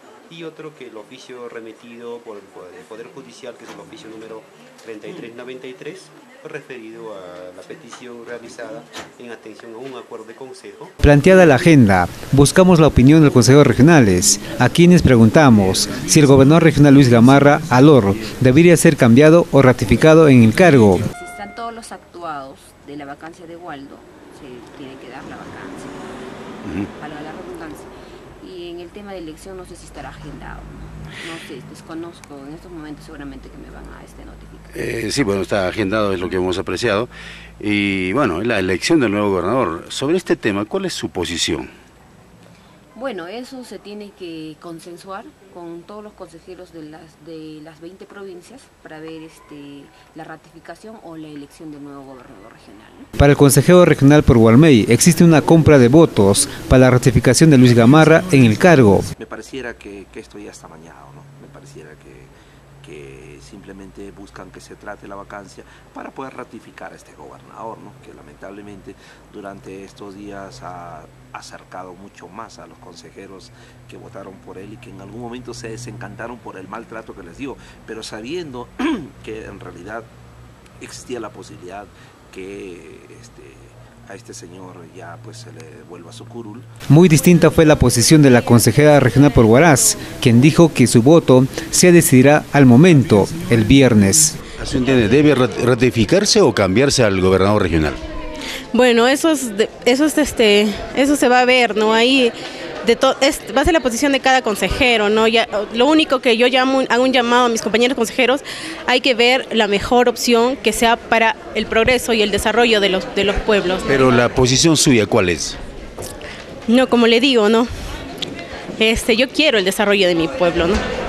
y otro que el oficio remitido por el Poder Judicial, que es el oficio número 3393, referido a la petición realizada en atención a un acuerdo de consejo. Planteada la agenda, buscamos la opinión del Consejo Regionales, a quienes preguntamos si el gobernador regional Luis Gamarra Alor debería ser cambiado o ratificado en el cargo. Si están todos los actuados de la vacancia de Waldo, se tiene que dar la vacancia, para la redundancia. Y en el tema de elección no sé si estará agendado, no sé, desconozco, en estos momentos seguramente que me van a este, notificar. Eh, sí, bueno, está agendado, es lo que hemos apreciado. Y bueno, la elección del nuevo gobernador. Sobre este tema, ¿cuál es su posición? Bueno, eso se tiene que consensuar con todos los consejeros de las, de las 20 provincias para ver este, la ratificación o la elección del nuevo gobernador regional. ¿no? Para el consejero regional por Gualmey existe una compra de votos para la ratificación de Luis Gamarra en el cargo. Me pareciera que, que esto ya está mañado, ¿no? Me pareciera que, que simplemente buscan que se trate la vacancia para poder ratificar a este gobernador, ¿no? Que lamentablemente durante estos días ha acercado mucho más a los consejeros que votaron por él y que en algún momento se desencantaron por el maltrato que les dio, pero sabiendo que en realidad existía la posibilidad que este, a este señor ya pues se le vuelva su curul. Muy distinta fue la posición de la consejera regional por Huaraz, quien dijo que su voto se decidirá al momento, el viernes. ¿Así entiende? ¿Debe ratificarse o cambiarse al gobernador regional? Bueno, eso es, eso es este, eso se va a ver, ¿no? Ahí de to- es, va a ser la posición de cada consejero, ¿no? Ya, lo único que yo llamo, hago un llamado a mis compañeros consejeros, hay que ver la mejor opción que sea para el progreso y el desarrollo de los, de los pueblos. ¿no? Pero la posición suya, ¿cuál es? No, como le digo, ¿no? Este, yo quiero el desarrollo de mi pueblo, ¿no?